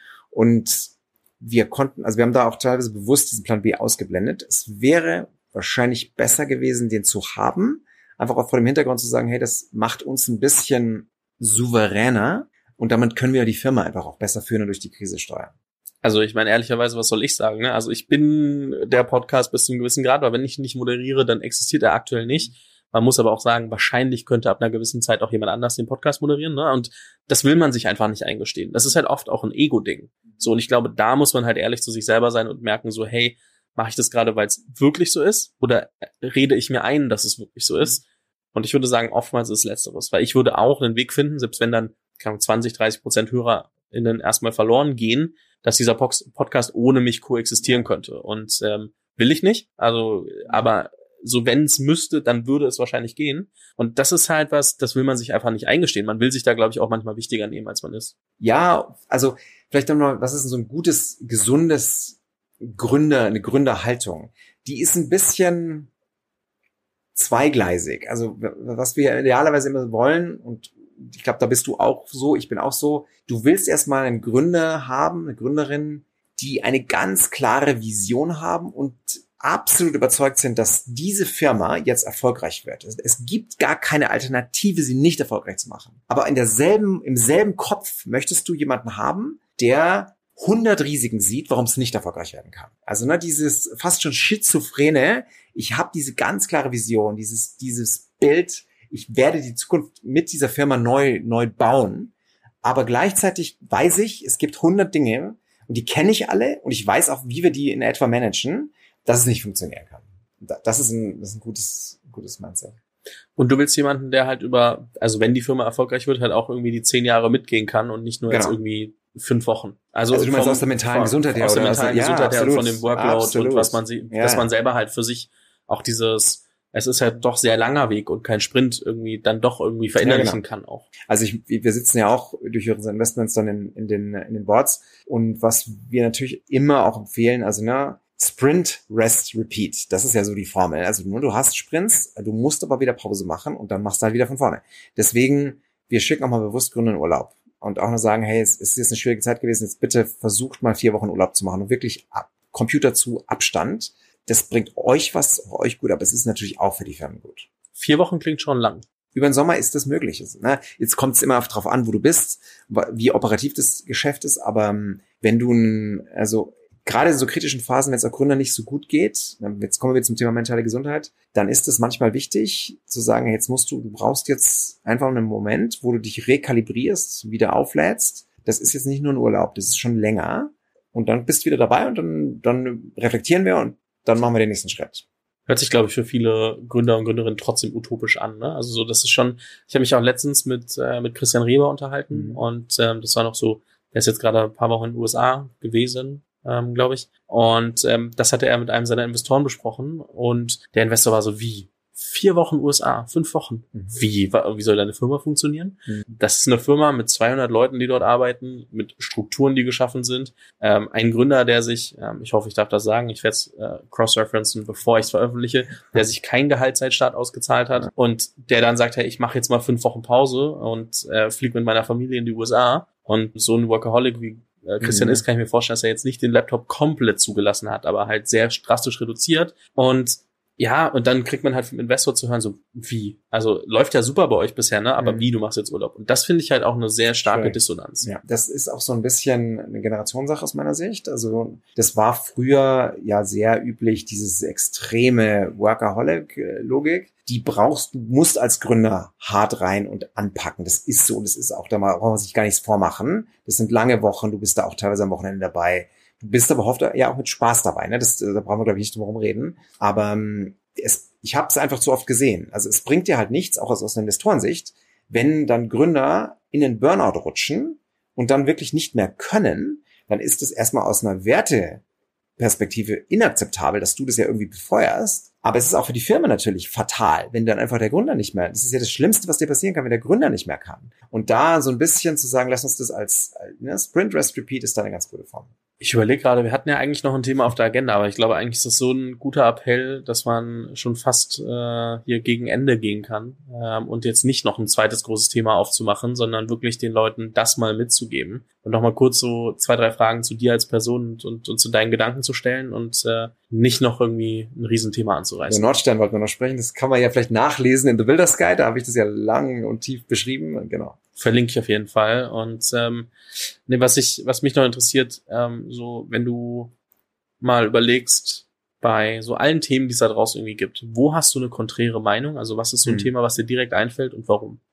Und wir konnten, also wir haben da auch teilweise bewusst diesen Plan B ausgeblendet. Es wäre wahrscheinlich besser gewesen, den zu haben, einfach auch vor dem Hintergrund zu sagen, hey, das macht uns ein bisschen souveräner und damit können wir die Firma einfach auch besser führen und durch die Krise steuern. Also ich meine ehrlicherweise, was soll ich sagen? Ne? Also ich bin der Podcast bis zu einem gewissen Grad, aber wenn ich nicht moderiere, dann existiert er aktuell nicht. Man muss aber auch sagen, wahrscheinlich könnte ab einer gewissen Zeit auch jemand anders den Podcast moderieren. Ne? Und das will man sich einfach nicht eingestehen. Das ist halt oft auch ein Ego-Ding. So, und ich glaube, da muss man halt ehrlich zu sich selber sein und merken, so, hey, mache ich das gerade, weil es wirklich so ist? Oder rede ich mir ein, dass es wirklich so ist? Und ich würde sagen, oftmals ist es Letzteres. Weil ich würde auch einen Weg finden, selbst wenn dann 20, 30 Prozent HörerInnen erstmal verloren gehen, dass dieser Podcast ohne mich koexistieren könnte. Und ähm, will ich nicht. Also, aber so wenn es müsste, dann würde es wahrscheinlich gehen. Und das ist halt was, das will man sich einfach nicht eingestehen. Man will sich da, glaube ich, auch manchmal wichtiger nehmen, als man ist. Ja, also vielleicht nochmal, was ist denn so ein gutes, gesundes Gründer, eine Gründerhaltung? Die ist ein bisschen zweigleisig. Also was wir idealerweise immer wollen, und ich glaube, da bist du auch so, ich bin auch so, du willst erstmal einen Gründer haben, eine Gründerin, die eine ganz klare Vision haben und absolut überzeugt sind, dass diese Firma jetzt erfolgreich wird. Es gibt gar keine Alternative, sie nicht erfolgreich zu machen. Aber in derselben, im selben Kopf möchtest du jemanden haben, der 100 Risiken sieht, warum es nicht erfolgreich werden kann. Also ne, dieses fast schon schizophrene, ich habe diese ganz klare Vision, dieses, dieses Bild, ich werde die Zukunft mit dieser Firma neu, neu bauen. Aber gleichzeitig weiß ich, es gibt 100 Dinge und die kenne ich alle und ich weiß auch, wie wir die in etwa managen dass es nicht funktionieren kann. Das ist ein, das ist ein gutes, gutes Mindset. Und du willst jemanden, der halt über, also wenn die Firma erfolgreich wird, halt auch irgendwie die zehn Jahre mitgehen kann und nicht nur genau. jetzt irgendwie fünf Wochen. Also, also du meinst vom, aus der mentalen vom, Gesundheit her, aus der mentalen ja, Gesundheit her, von dem Workload absolut. und was man sie, ja. dass man selber halt für sich auch dieses, es ist halt doch sehr langer Weg und kein Sprint irgendwie dann doch irgendwie verinnerlichen ja, genau. kann auch. Also ich, wir sitzen ja auch durch unsere Investments dann in, in den in den Boards und was wir natürlich immer auch empfehlen, also ne, Sprint, Rest, Repeat. Das ist ja so die Formel. Also nur du hast Sprints, du musst aber wieder Pause machen und dann machst du halt wieder von vorne. Deswegen, wir schicken auch mal bewusst Gründer in Urlaub und auch nur sagen, hey, es ist jetzt eine schwierige Zeit gewesen, jetzt bitte versucht mal vier Wochen Urlaub zu machen und wirklich ab, Computer zu Abstand. Das bringt euch was, euch gut, aber es ist natürlich auch für die Firmen gut. Vier Wochen klingt schon lang. Über den Sommer ist das möglich. Ne? Jetzt kommt es immer darauf an, wo du bist, wie operativ das Geschäft ist, aber ähm, wenn du ein, also gerade in so kritischen Phasen, wenn es auch Gründer nicht so gut geht, jetzt kommen wir zum Thema mentale Gesundheit, dann ist es manchmal wichtig zu sagen, jetzt musst du, du brauchst jetzt einfach einen Moment, wo du dich rekalibrierst, wieder auflädst. Das ist jetzt nicht nur ein Urlaub, das ist schon länger. Und dann bist du wieder dabei und dann, dann reflektieren wir und dann machen wir den nächsten Schritt. Hört sich, glaube ich, für viele Gründer und Gründerinnen trotzdem utopisch an. Ne? Also so, das ist schon, ich habe mich auch letztens mit, äh, mit Christian Reber unterhalten mhm. und ähm, das war noch so, er ist jetzt gerade ein paar Wochen in den USA gewesen ähm, glaube ich. Und ähm, das hatte er mit einem seiner Investoren besprochen. Und der Investor war so, wie? Vier Wochen USA, fünf Wochen. Mhm. Wie? Wie soll deine Firma funktionieren? Mhm. Das ist eine Firma mit 200 Leuten, die dort arbeiten, mit Strukturen, die geschaffen sind. Ähm, ein Gründer, der sich, ähm, ich hoffe, ich darf das sagen, ich werde es äh, cross-referencen, bevor ich es veröffentliche, der sich kein Gehalt seit Start ausgezahlt hat und der dann sagt, hey, ich mache jetzt mal fünf Wochen Pause und äh, fliege mit meiner Familie in die USA. Und so ein Workaholic wie Christian mhm. ist, kann ich mir vorstellen, dass er jetzt nicht den Laptop komplett zugelassen hat, aber halt sehr drastisch reduziert. Und ja, und dann kriegt man halt vom Investor zu hören, so wie. Also läuft ja super bei euch bisher, ne? Aber mhm. wie, du machst jetzt Urlaub. Und das finde ich halt auch eine sehr starke Schön. Dissonanz. Ja, das ist auch so ein bisschen eine Generationssache aus meiner Sicht. Also das war früher ja sehr üblich, dieses extreme Workaholic-Logik. Die brauchst du, musst als Gründer hart rein und anpacken. Das ist so, das ist auch, da braucht man sich gar nichts vormachen. Das sind lange Wochen, du bist da auch teilweise am Wochenende dabei Du bist aber oft ja auch mit Spaß dabei. Ne? Das, da brauchen wir, glaube ich, nicht drum herum reden. Aber ähm, es, ich habe es einfach zu oft gesehen. Also es bringt dir halt nichts, auch aus, aus einer Investorensicht, wenn dann Gründer in den Burnout rutschen und dann wirklich nicht mehr können, dann ist es erstmal aus einer Werte Perspektive inakzeptabel, dass du das ja irgendwie befeuerst. Aber es ist auch für die Firma natürlich fatal, wenn dann einfach der Gründer nicht mehr, das ist ja das Schlimmste, was dir passieren kann, wenn der Gründer nicht mehr kann. Und da so ein bisschen zu sagen, lass uns das als ne, Sprint Rest Repeat ist da eine ganz gute Form. Ich überlege gerade, wir hatten ja eigentlich noch ein Thema auf der Agenda, aber ich glaube eigentlich ist das so ein guter Appell, dass man schon fast äh, hier gegen Ende gehen kann ähm, und jetzt nicht noch ein zweites großes Thema aufzumachen, sondern wirklich den Leuten das mal mitzugeben und nochmal kurz so zwei, drei Fragen zu dir als Person und, und, und zu deinen Gedanken zu stellen und äh, nicht noch irgendwie ein Riesenthema anzureißen. Der Nordstern wollten wir noch sprechen, das kann man ja vielleicht nachlesen in The Builder's Guide, da habe ich das ja lang und tief beschrieben, genau. Verlinke ich auf jeden Fall. Und ähm, nee, was ich, was mich noch interessiert, ähm, so wenn du mal überlegst, bei so allen Themen, die es da draußen irgendwie gibt, wo hast du eine konträre Meinung? Also was ist so ein hm. Thema, was dir direkt einfällt und warum?